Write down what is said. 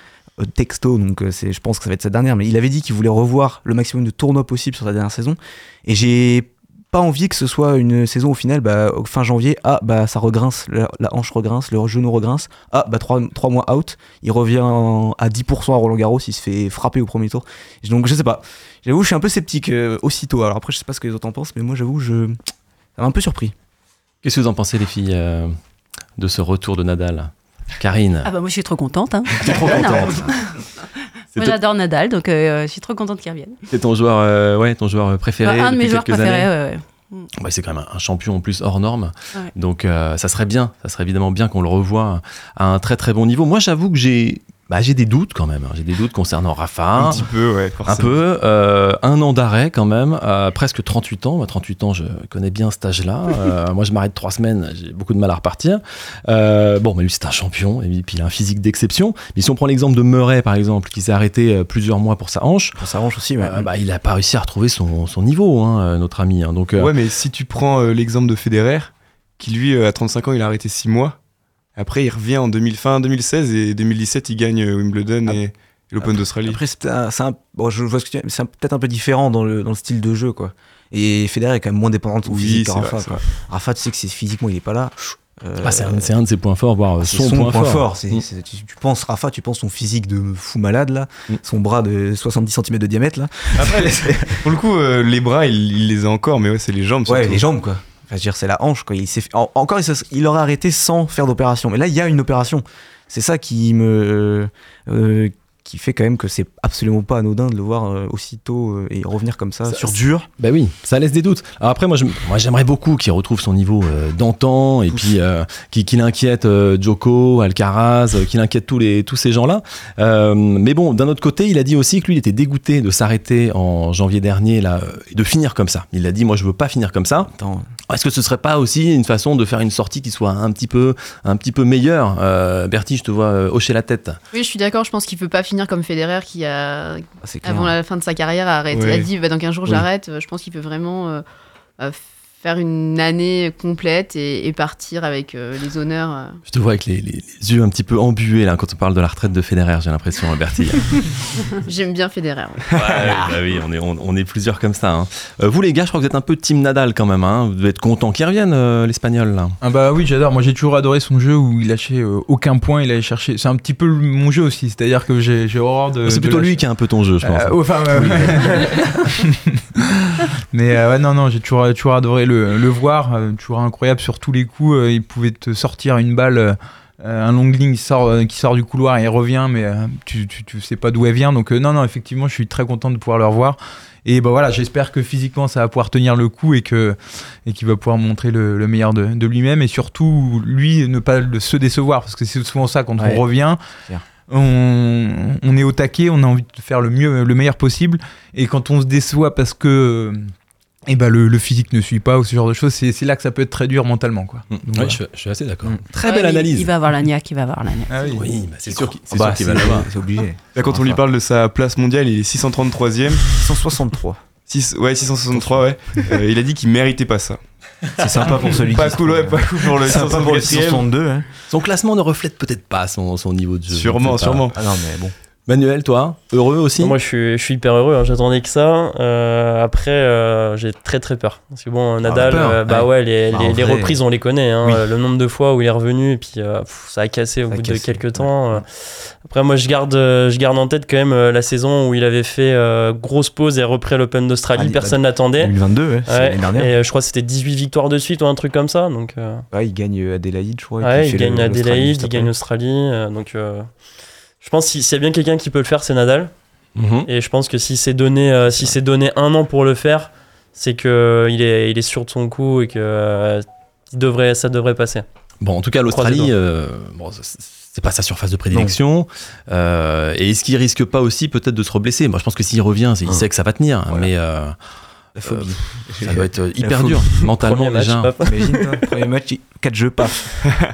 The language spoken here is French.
euh, texto, donc euh, c'est, je pense que ça va être sa dernière. Mais il avait dit qu'il voulait revoir le maximum de tournois possible sur sa dernière saison. Et j'ai pas envie que ce soit une saison au final, bah, fin janvier, ah bah ça regrince, la, la hanche regrince, le genou regrince, ah bah 3, mois out, il revient en- à 10% à Roland Garros, il se fait frapper au premier tour. Donc je sais pas, j'avoue je suis un peu sceptique euh, aussitôt. Alors après je sais pas ce que les autres en pensent, mais moi j'avoue je... ça m'a un peu surpris. Qu'est-ce que vous en pensez, les filles, euh, de ce retour de Nadal? Karine? Ah bah moi je suis trop contente. Hein. T'es trop contente. Moi j'adore Nadal, donc euh, je suis trop contente qu'il revienne. C'est ton joueur, euh, ouais, ton joueur préféré Bah, un de mes joueurs préférés, ouais, c'est quand même un champion en plus hors norme. Ouais. Donc euh, ça serait bien, ça serait évidemment bien qu'on le revoie à un très très bon niveau. Moi j'avoue que j'ai bah, j'ai des doutes quand même. J'ai des doutes concernant Rafa. Un petit peu, ouais, Un forcément. peu. euh, un an d'arrêt quand même. euh, presque 38 ans. Moi, 38 ans, je connais bien cet âge-là. Euh, moi, je m'arrête trois semaines. J'ai beaucoup de mal à repartir. Bon, mais lui, c'est un champion. Et puis, il a un physique d'exception. Mais si on prend l'exemple de Murray, par exemple, qui s'est arrêté plusieurs mois pour sa hanche. Pour sa hanche aussi, ouais. bah, il n'a pas réussi à retrouver son, son niveau, hein, notre ami. hein. Donc, Ouais, mais si tu prends l'exemple de Federer, qui lui, à 35 ans, il a arrêté 6 mois. Après, il revient en 2000, fin 2016 et 2017, il gagne euh, Wimbledon et, et l'Open d'Australie. Après, c'est un, c'est un- bon, peut-être un peu différent dans le, dans le style de jeu, quoi. Et Federer est quand même moins dépendant de son Oui, physique Rafa. vrai, quoi. Rafa, tu sais que c'est physiquement, il est pas là. Euh, bah, c'est un, c'est un de ses points forts, voire c'est son, point, fort. C'est- Mm. c'est- tu, tu penses Rafa, tu penses son physique de fou malade, là. Son bras de 70 cm de diamètre, là. Après, pour le coup, euh, les bras, il, il les a encore, mais ouais, c'est les jambes. Ouais, surtout. les jambes, quoi. Je veux dire, c'est la hanche, quoi. Il fait- en- encore, il, aurait arrêté sans faire d'opération. Mais là, il y a une opération. C'est ça qui me. euh, qui fait quand même que c'est absolument pas anodin de le voir euh, aussitôt euh, et revenir comme ça, Ça- sur dur. Bah oui, ça laisse des doutes. Alors après, moi, j'aimerais beaucoup qu'il retrouve son niveau euh, d'antan et puis euh, qu'il qu'il inquiète euh, Joko, Alcaraz, euh, qu'il inquiète tous, les, tous ces gens-là. Euh, mais bon, d'un autre côté, il a dit aussi que lui, il était dégoûté de s'arrêter en janvier dernier là, euh, et de finir comme ça. Il a dit, moi, je veux pas finir comme ça. Attends, Est-ce que ce serait pas aussi une façon de faire une sortie qui soit un petit peu, un petit peu meilleure? Euh, Bertie, je te vois euh, hocher la tête. Oui, je suis d'accord. Je pense qu'il peut pas finir comme Federer qui a, clair. avant la fin de sa carrière, a, arrêté, Ouais. a dit bah, dans 15 jours Oui. j'arrête. Je pense qu'il peut vraiment euh, euh, faire une année complète et, et partir avec euh, les honneurs. euh. Je te vois avec les, les- les yeux un petit peu embués là quand on parle de la retraite de Federer, j'ai l'impression, Bertie. J'aime bien Federer. bah oui, on est, on, on est plusieurs comme ça. hein. Euh, vous les gars, je crois que vous êtes un peu team Nadal quand même. Hein. Vous devez être content qu'il revienne, euh, l'espagnol là. Ah bah oui, j'adore. Moi, j'ai toujours adoré son jeu où il lâchait euh, aucun point. Il allait chercher. C'est un petit peu mon jeu aussi. C'est-à-dire que j'ai horreur de. C'est de plutôt lui qui a un peu ton jeu, je pense. Euh, enfin. Mais euh, ouais, non, non, j'ai toujours, toujours adoré le, le voir. euh, toujours incroyable sur tous les coups. euh, il pouvait te sortir une balle. euh, un long ligne qui sort, euh, qui sort du couloir et il revient, mais euh, tu, tu, tu sais pas d'où elle vient. Donc, non, non, effectivement, je suis très content de pouvoir le revoir. Et bah voilà, j'espère que physiquement ça va pouvoir tenir le coup et que et qu'il va pouvoir montrer le, le meilleur de, de lui-même et surtout lui ne pas le- se décevoir parce que c'est souvent ça quand Ouais. on revient. On, on est au taquet, on a envie de faire le mieux, le meilleur possible. Et quand on se déçoit parce que et ben le, le physique ne suit pas ou ce genre de choses, c'est c'est là que ça peut être très dur mentalement. Quoi. Donc, Ouais, voilà. je, je suis assez d'accord. Mm. Très Ouais, belle mais analyse. Il va avoir la niaque, il va avoir la niaque. Ah oui. Oui, bah, c'est sûr qu'il c'est Bah, sûr qu'il va l'avoir. C'est obligé. Là, quand on lui parle de sa place mondiale, il est 633e. 163. Six- ouais, 663, ouais. Euh, il a dit qu'il méritait pas ça. C'est sympa pour celui Pas qui. cool, ouais, pas cool pour le Sympa pour le 664e. 662. Hein. Son classement ne reflète peut-être pas son, son niveau de jeu. Sûrement, sûrement. Ah non, mais bon. Manuel, toi, heureux aussi Moi, je suis, je suis hyper heureux. hein, J'attendais que ça. Euh, après, euh, j'ai très très peur. Parce que bon, Nadal, peur, euh, bah ouais, les, Bah, les- les reprises, on les connaît. hein, oui. Le nombre de fois où il est revenu, et puis pff, ça a cassé au Ça bout cassé, de quelques ouais. temps. Après, moi, je garde, je garde en tête quand même la saison où il avait fait grosse pause et repris l'Open d'Australie. Ah, Personne l'attendait. 2022, ouais, l'année dernière. et je crois que c'était 18 victoires de suite ou un truc comme ça. Donc, il gagne Adélaïde, je crois. il gagne Adélaïde, il gagne Australie. donc, je pense que si- s'il y a bien quelqu'un qui peut le faire, c'est Nadal. Mhm. Et je pense que si c'est donné, euh, si c'est donné un an pour le faire, c'est que il est, il est sûr de son coup et que euh, il devrait, ça devrait passer. Bon, en tout cas, l'Australie, euh, bon, c'est- pas sa surface de prédilection. Euh, et est-ce qu'il risque pas aussi peut-être de se reblesser? Moi, je pense que s'il revient, c'est- il Hum. sait que ça va tenir. Voilà. Mais euh, La phobie. euh, ça doit être euh, hyper dur mentalement Premier match, déjà. toi, premier match, 4 jeux, paf.